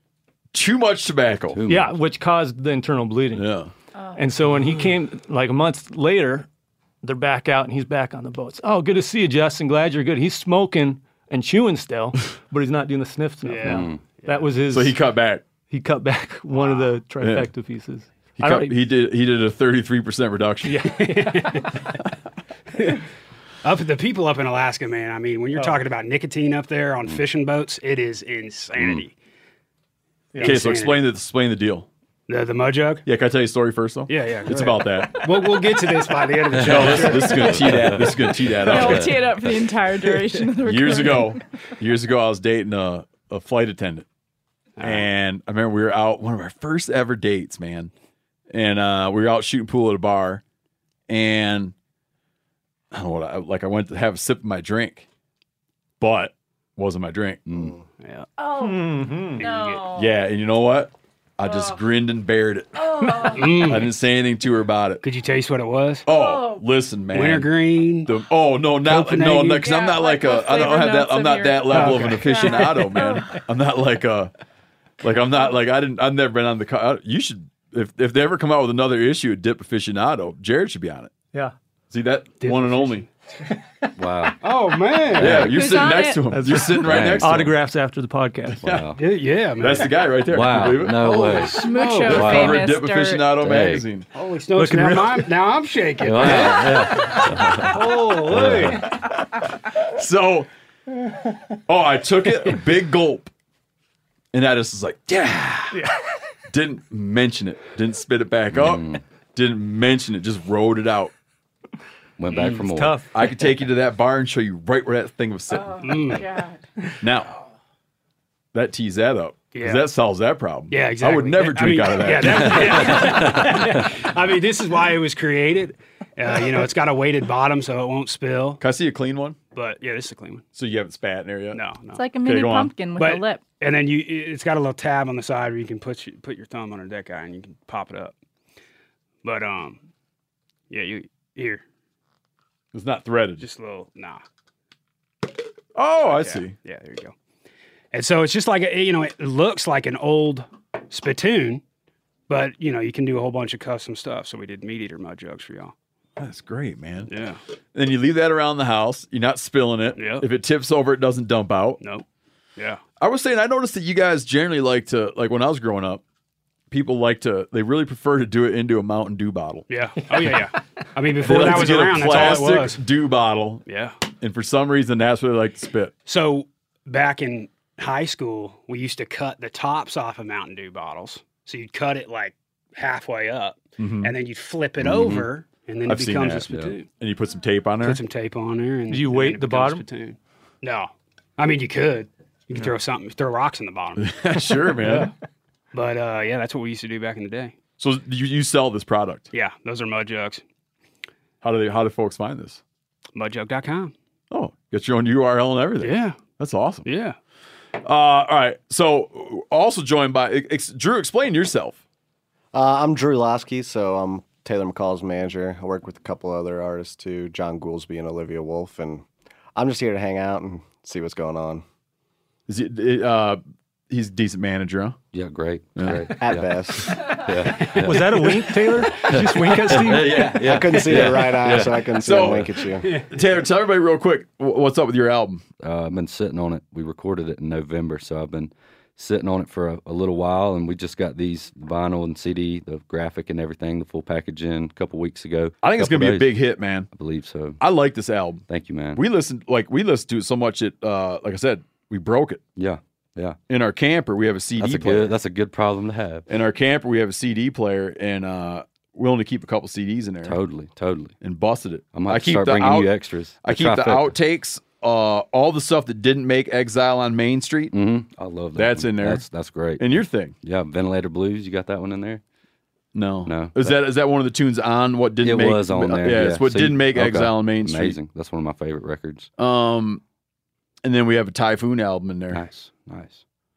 too much tobacco. Yeah, which caused the internal bleeding. Yeah. And so when he came, like a month later, they're back out and he's back on the boats. Oh, good to see you, Justin. Glad you're good. He's smoking and chewing still, but he's not doing the sniff stuff now. That was his. Mm. So he cut back. he cut back one of the trifecta pieces. He, I cut, don't- e he did. He did a 33 percent reduction. Yeah. Up the people up in Alaska, man. I mean, when Oh. you're talking about nicotine up there on fishing boats, it is insanity. Mm. Okay. So explain the explain the deal. the the mojug. Yeah. Can I tell you a story first though? Yeah, yeah, go It's ahead. about that. We'll we'll get to this by the end of the show. No, this, this is gonna tee that. This is gonna tee that No, up. we'll tee it up for the entire duration of the recording. years ago, years ago, I was dating a, a flight attendant, and I remember we were out one of our first ever dates, man, and uh, we were out shooting pool at a bar, and I don't know what I like. I went to have a sip of my drink, but wasn't my drink. Oh, no. Yeah, and you know what? I just grinned and bared it. Mm. I didn't say anything to her about it. Could you taste what it was? Oh, listen, man. Wintergreen. The, oh no, not no, Copenhagen. because I'm Yeah, not like, like a. those I don't flavor have that. notes I'm of not your- that level of an Okay. aficionado, man. I'm not like a. Like I'm not like I didn't. I've never been on the. co- I- You should if if they ever come out with another issue of dip aficionado, Jared should be on it. Yeah. See that one and only. Wow. Oh man. Yeah, you're Who's sitting on next it? to him. You're sitting right Nice. next to him. Autographs after the podcast. Wow. Yeah, yeah man. That's the guy right there. Can Wow. you believe it? No way. Mucho Wow. Cover famous dip dirt. aficionado Dang. magazine. Holy smokes! Now, I'm, now I'm shaking. Wow. Yeah. Holy. So, oh, I took it a big gulp, and I just was like, yeah. Didn't mention it. Didn't spit it back up. Mm. Didn't mention it. Just rode it out. Went back Mm, for more. Tough. I could take you to that bar and show you right where that thing was sitting. Oh. God. Now, that tees that up. 'cause Yeah. That solves that problem. Yeah, exactly. I would never That- drink I out mean, of that. Yeah, that- I mean, this is why it was created. Uh, you know, it's got a weighted bottom so it won't spill. Can I see a clean one? But yeah, this is a clean one. So you haven't spat in there yet? No, no. It's like a mini go on. pumpkin with a lip. And then you, it's got a little tab on the side where you can put your, put your thumb under that guy and you can pop it up. But um, yeah, you here It's not threaded. Just just a little nah. oh, I Yeah, see. yeah, there you go. And so it's just like a, you know, it looks like an old spittoon, but you know, you can do a whole bunch of custom stuff. So we did meat eater mud jugs for y'all. That's great, man. Yeah. Then you leave that around the house. You're not spilling it. Yeah. If it tips over, it doesn't dump out. Nope. Yeah. I was saying I noticed that you guys generally like to like when I was growing up, people like to they really prefer to do it into a Mountain Dew bottle. Yeah. Oh yeah, yeah. I mean, They before like that to was get around, a that's all it was. plastic dew bottle, Yeah. and for some reason that's what they like to spit. So back in high school, we used to cut the tops off of Mountain Dew bottles. So you'd cut it like halfway up, and then you'd flip it over, and then it Mm-hmm. I've seen becomes a that, spittoon. And you put some tape on there. Put some tape on there, and Do you and then weight it the becomes a bottom? Spittoon. No, I mean you could. You could throw something, throw rocks in the bottom. sure, man. but uh, yeah, that's what we used to do back in the day. So you, you sell this product. Yeah, those are mud jugs. How do they how do folks find this? Mudjug.com. Oh, get your own URL and everything. Yeah, That's awesome. yeah. Uh, all right. So also joined by ex, Drew, explain yourself. Uh, I'm Drew Lasky, so I'm Taylor McCall's manager. I work with a couple other artists too, John Goolsby and Olivia Wolf, and I'm just here to hang out and see what's going on. Is it, uh, he's a decent manager, huh? Yeah, great. At great. yeah. best. Was that a wink, Taylor? Did you just wink at Steve? yeah, yeah. I couldn't see yeah, the right eye, yeah. so I couldn't see So- him wink at you. Taylor, tell everybody real quick wh- what's up with your album. Uh, I've been sitting on it. We recorded it in November, so I've been sitting on it for a, a little while, and we just got these vinyl and CD, the graphic and everything, the full package in a couple weeks ago. I think it's gonna Couple be days. a big hit, man. I believe so. I like this album. Thank you, man. We listened like we listened to it so much that uh, like I said, we broke it yeah, yeah. in our camper. We have a CD That's a player. good. That's a good problem to have. in our camper, we have a CD player, and uh, we only keep a couple CDs in there Totally, totally. and busted it. I might I have to keep start the bringing out- you extras. I keep the trifecta. outtakes, uh, all the stuff that didn't make Exile on Main Street, Mhm. I love that. That's one. in there. That's that's great. and your thing. yeah, ventilator blues. You got that one in there. No, No. Is that is that one of the tunes on what didn't It make? was on there. Yeah, it's what So you- didn't make okay. Exile on Main Street. Amazing. That's one of my favorite records. Um, and then we have a Typhoon album in there. Nice, nice.